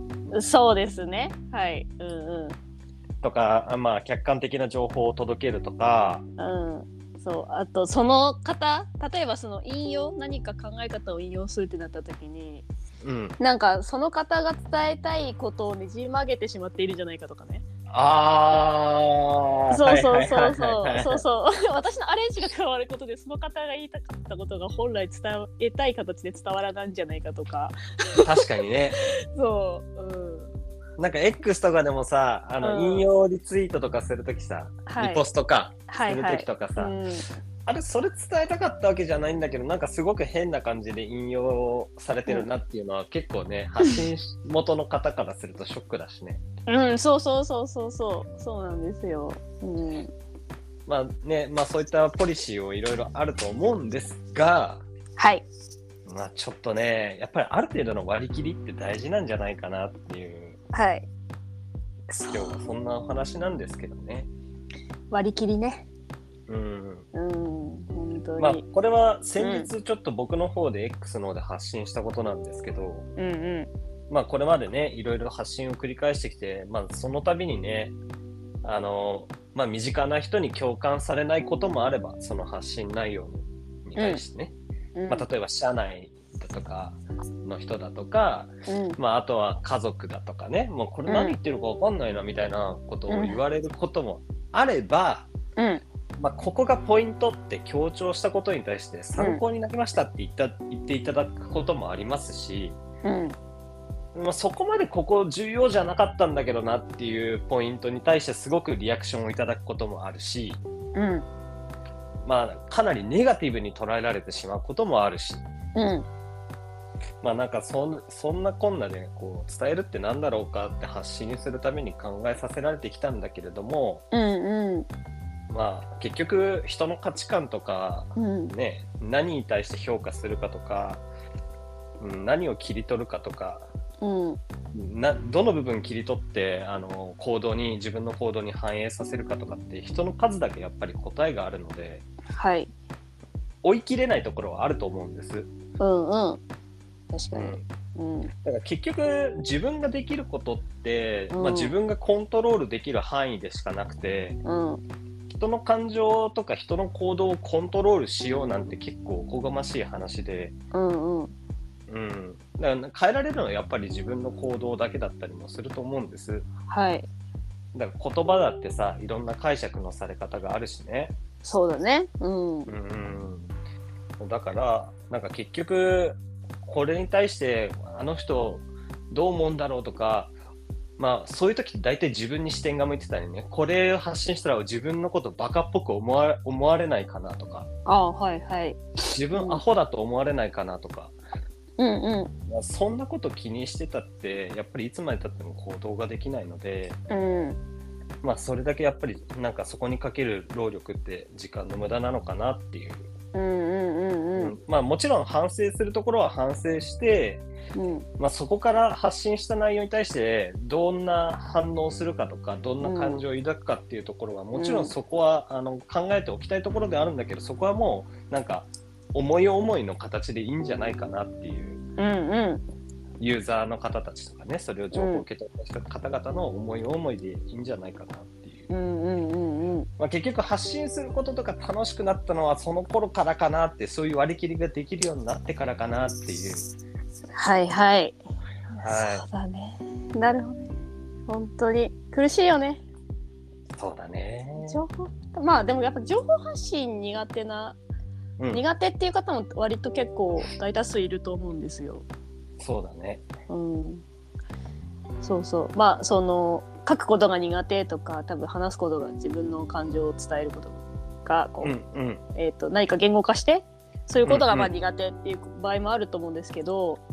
ん。そうですね。はい。うんとかあまあ客観的な情報を届けるとかうん。うん。そうあとその方例えばその引用何か考え方を引用するってなった時にうんなんかその方が伝えたいことをねじ曲げてしまっているんじゃないかとかねあーそうそはういはそいうはいそはういそうそう 私のアレンジが変わることでその方が言いたかったことが本来伝えたい形で伝わらないんじゃないかとか確かにねそう、なんか X とかでもさあの、うん引用リツイートとかするときさ、はいリポストかはすいるはときいとかさ、うんあれ、それ伝えたかったわけじゃないんだけど、なんかすごく変な感じで引用されてるなっていうのは、結構ね、発信元の方からするとショックだしね。うん、そうそうそうそうそう、そうなんですよ。うん、まあね、まあそういったポリシーをいろいろあると思うんですが、はい、まあちょっとね、やっぱりある程度の割り切りって大事なんじゃないかなっていう、はい。今日はそんなお話なんですけどね。割り切りね。うん。うん、本当に。まあこれは先日ちょっと僕の方で X の方で発信したことなんですけど、うんうん。まあこれまでね、いろいろ発信を繰り返してきて、まあその度にね、あの、まあ身近な人に共感されないこともあれば、その発信内容に対してね、うんまあ、例えば社内だとかの人だとか、うん、まあ、あとは家族だとかねもうこれ何言ってるか分かんないなみたいなことを言われることもあれば、うん、まあ、ここがポイントって強調したことに対して参考になりましたって言った、言っていただくこともありますし、うん、まあ、そこまでここ重要じゃなかったんだけどなっていうポイントに対してすごくリアクションをいただくこともあるし、うん、まあ、かなりネガティブに捉えられてしまうこともあるし。うん、まあなんかそんそんなこんなでこう伝えるって何だろうかって発信するために考えさせられてきたんだけれどもうん、まあ結局人の価値観とかうん、ね何に対して評価するかとか、うん、何を切り取るかとかうん、などの部分切り取ってあの行動に自分の行動に反映させるかとかって人の数だけやっぱり答えがあるのではい、追い切れないところはあると思うんです。うん、うん。確うかんに。うん、だから結局自分ができることって、うんまあ、自分がコントロールできる範囲でしかなくてうん、人の感情とか人の行動をコントロールしようなんて結構おこがましい話で、うん、うん、うん、だから変えられるのはやっぱり自分の行動だけだったりもすると思うんですはい。だから言葉だってさいろんな解釈のされ方があるしね、そうだね。うん、うん、だからなんか結局これに対してあの人どう思うんだろうとかまあそういう時って大体自分に視点が向いてたりねこれを発信したら自分のことバカっぽく思わ思われないかなとかあ、はい、はい。自分アホだと思われないかなとか、うん、うん。まあそんなこと気にしてたってやっぱりいつまでたっても行動ができないのでうん、まあそれだけやっぱりなんかそこにかける労力って時間の無駄なのかなっていううん、うん、うん、まあ、もちろん反省するところは反省して、うん、まあ、そこから発信した内容に対してどんな反応をするかとかどんな感情を抱くかっていうところは、もちろんそこはあの考えておきたいところであるんだけどそこはもうなんか思い思いの形でいいんじゃないかなっていううん、うん。ユーザーの方たちとかねそれを情報を受け取った方々の思い思いでいいんじゃないかなっていうう。んうんうんうんまあ、結局発信することとか楽しくなったのはその頃からかなってそういう割り切りができるようになってからかなっていうはいはい、はいそうだねなるほどね本当に苦しいよねそうだね情報まあでもやっぱ情報発信苦手な、うん、苦手っていう方も割と結構大多数いると思うんですよそうだね。うんそうそうまあその書くことが苦手とか多分話すことが自分の感情を伝えることがこう、うんうんえー、と何か言語化してそういうことがまあうん苦手っていう場合もあると思うんですけど、